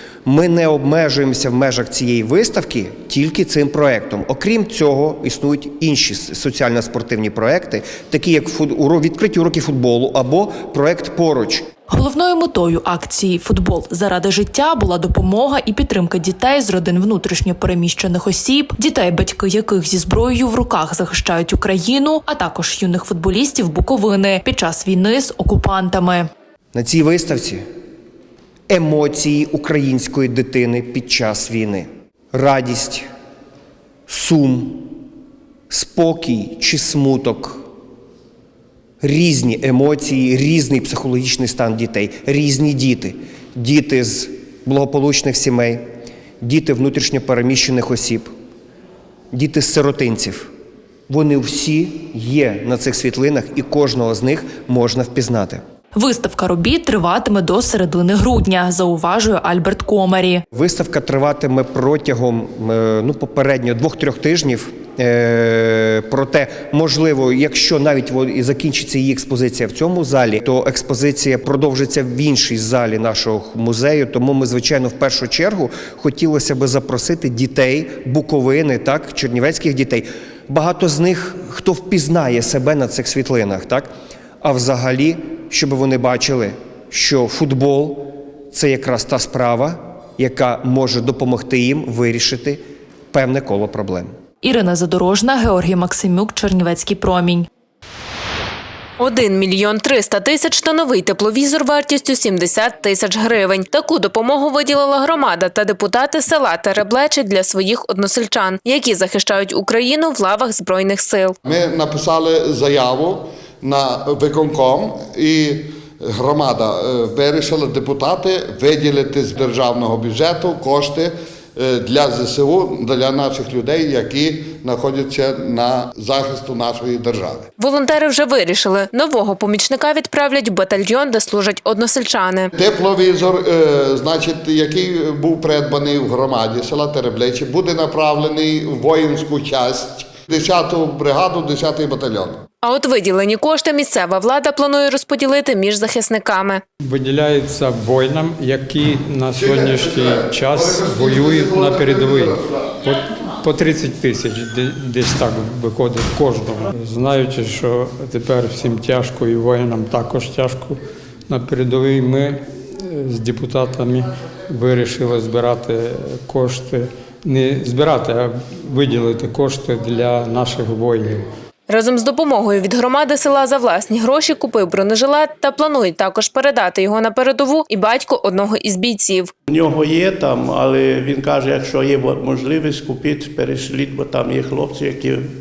ми не обмежуємося в межах цієї виставки тільки цим проектом. Окрім цього, існують інші соціально-спортивні проекти, такі як відкриті уроки футболу або проект поруч. Головною метою акції Футбол заради життя була допомога і підтримка дітей з родин внутрішньо переміщених осіб, дітей, батьки яких зі зброєю в руках захищають Україну, а також юних футболістів Буковини під час війни з окупантами. На цій виставці емоції української дитини під час війни. Радість, сум, спокій чи смуток. Різні емоції, різний психологічний стан дітей, різні діти. Діти з благополучних сімей, діти внутрішньо переміщених осіб, діти з сиротинців. Вони всі є на цих світлинах, і кожного з них можна впізнати. Виставка робіт триватиме до середини грудня, зауважує Альберт Комарі. Виставка триватиме протягом е, ну, попередньо двох-трьох тижнів. Е, Проте, можливо, якщо навіть закінчиться її експозиція в цьому залі, то експозиція продовжиться в іншій залі нашого музею. Тому ми, звичайно, в першу чергу хотілося би запросити дітей Буковини, так, чернівецьких дітей. Багато з них хто впізнає себе на цих світлинах, так? А взагалі, щоб вони бачили, що футбол це якраз та справа, яка може допомогти їм вирішити певне коло проблем. Ірина Задорожна, Георгій Максимюк, Чернівецький промінь. 1 мільйон 300 тисяч та новий тепловізор вартістю 70 тисяч гривень. Таку допомогу виділила громада та депутати села Тереблечі для своїх односельчан, які захищають Україну в лавах збройних сил. Ми написали заяву на виконком і громада е, вирішила депутати виділити з державного бюджету кошти для ЗСУ, для наших людей, які знаходяться на захисту нашої держави. Волонтери вже вирішили, нового помічника відправлять в батальйон, де служать односельчани. Тепловізор, е, значить, який був придбаний в громаді села Теребличі, буде направлений в воїнську часть 10-ту бригаду, 10-й батальйон. А от виділені кошти місцева влада планує розподілити між захисниками. виділяється воїнам, які на сьогоднішній час воюють на передовій. По, по 30 тисяч десь так виходить кожному. Знаючи, що тепер всім тяжко і воїнам також тяжко на передовій, ми е, з депутатами вирішили збирати кошти, не збирати, а виділити кошти для наших воїнів. Разом з допомогою від громади села за власні гроші купив бронежилет та планують також передати його на передову і батько одного із бійців. У нього є там, але він каже, якщо є можливість купити, перешліть, бо там є хлопці, які